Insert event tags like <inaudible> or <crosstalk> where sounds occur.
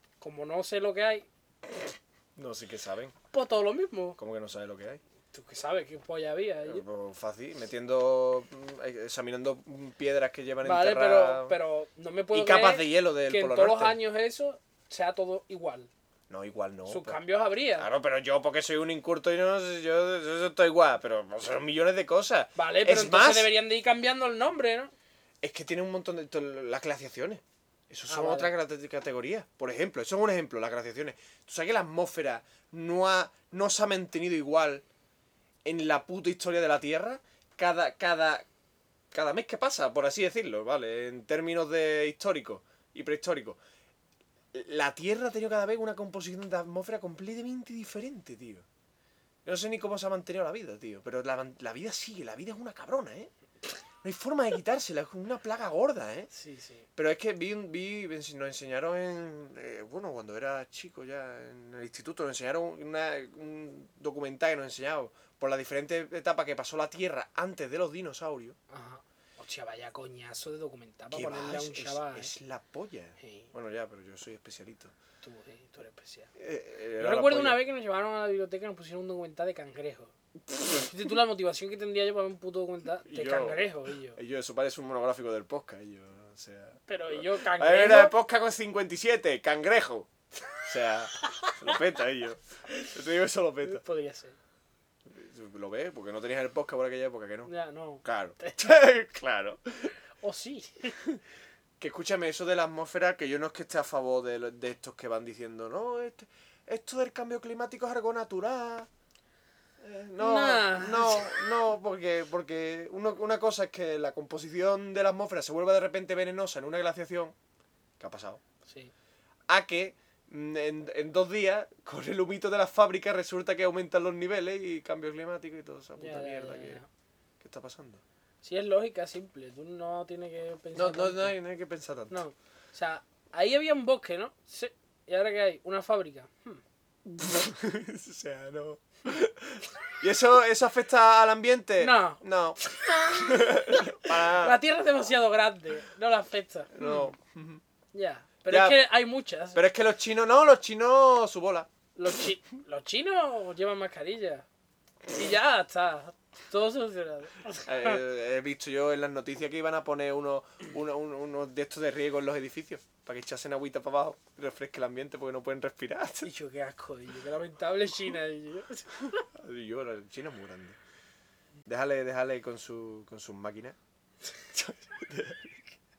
como no sé lo que hay, No sé qué saben. pues todo lo mismo. ¿Cómo que no saben lo que hay? Tú que sabes qué polla había. allí? Pues fácil, metiendo. mm, examinando mm, piedras que llevan Vale, enterradas. pero, pero no me puedo y capas creer de hielo del que en Polo todos los Norte. años eso sea todo igual. No, igual no. Sus pero- cambios habría. Claro, pero yo porque soy un incurto y no sé, yo, yo estoy igual, pero son millones de cosas. Vale, pero es entonces más, deberían de ir cambiando el nombre, ¿no? es que tiene un montón de to- las glaciaciones. Eso Ah, son vale. otra grate- categoría. Por ejemplo, eso es un ejemplo, las glaciaciones. Tú sabes que la atmósfera no ha no se ha mantenido igual en la puta historia de la Tierra cada cada cada mes que pasa, por así decirlo, ¿vale? En términos de histórico y prehistórico. La Tierra ha tenido cada vez una composición de atmósfera completamente diferente, tío. Yo no sé ni cómo se ha mantenido la vida, tío. Pero la, man- la vida sigue, la vida es una cabrona, ¿eh? No hay forma de quitársela, es como una plaga gorda, ¿eh? Sí, sí. Pero es que vi, un- vi ens- nos enseñaron en. eh, bueno, cuando era chico ya, en el instituto, nos enseñaron una- un documental que nos enseñaron por las diferentes etapas que pasó la Tierra antes de los dinosaurios. Ajá. Hostia, vaya coñazo de documentar para Que va, ponerle a es, un es- chaval. ¿eh? es la polla. Sí, Bueno, ya, pero yo soy especialito. tú, eh, tú eres especial. Eh, eh, Yo era la recuerdo una polla. vez que nos llevaron a la biblioteca y nos pusieron un documental de <laughs> cangrejos. Fíjate tú la motivación que tendría yo para ver un puto documental Y de yo- cangrejos, y yo. Eh, yo, eso parece un monográfico del podcast. y yo, o sea. Pero y yo, A ver, era de cangrejo. podcast con 57, cangrejo. O sea, se lo peta ellos. Yo te digo, eso <laughs> lo peta. Podría ser. ¿Lo ves? Porque no tenías el podcast por aquella época que no. Ya, no. Claro. <laughs> claro. O sí. Que escúchame, eso de la atmósfera, que yo no es que esté a favor de, lo- de estos que van diciendo, no, este- esto del cambio climático es algo natural. Eh, No, Nah. no, no, porque, porque uno- una cosa es que la composición de la atmósfera se vuelva de repente venenosa en una glaciación, que ha pasado, Sí. a que mm, en, en dos días, con el humito de las fábricas, resulta que aumentan los niveles y cambio climático y toda esa puta Ya, ya, mierda ya, que, ya. que está pasando. Sí, es lógica, simple. Tú no tienes que No, pensar. no, no, tanto. hay, no hay que pensar tanto. No. O sea, ahí había un bosque, ¿no? Sí. ¿Y ahora qué hay? Una fábrica. Hmm. <laughs> o sea, no. ¿Y eso, eso afecta al ambiente? No. No. Para- La tierra es demasiado grande. No la afecta. No. Ya. Pero Ya. es que hay muchas. Pero es que los chinos, no, los chinos su bola. Los, chi- los chinos llevan mascarilla. Y ya está. Todo <laughs> solucionado. Eh, he visto yo en las noticias que iban a poner unos uno, uno- unos de estos de riego en los edificios para que echasen agüita para abajo y refresque el ambiente porque no pueden <laughs> respirar. Y yo, qué asco, y yo, qué lamentable China. y yo. Y yo, el chino es muy grande. Déjale, déjale con, su, con sus máquinas.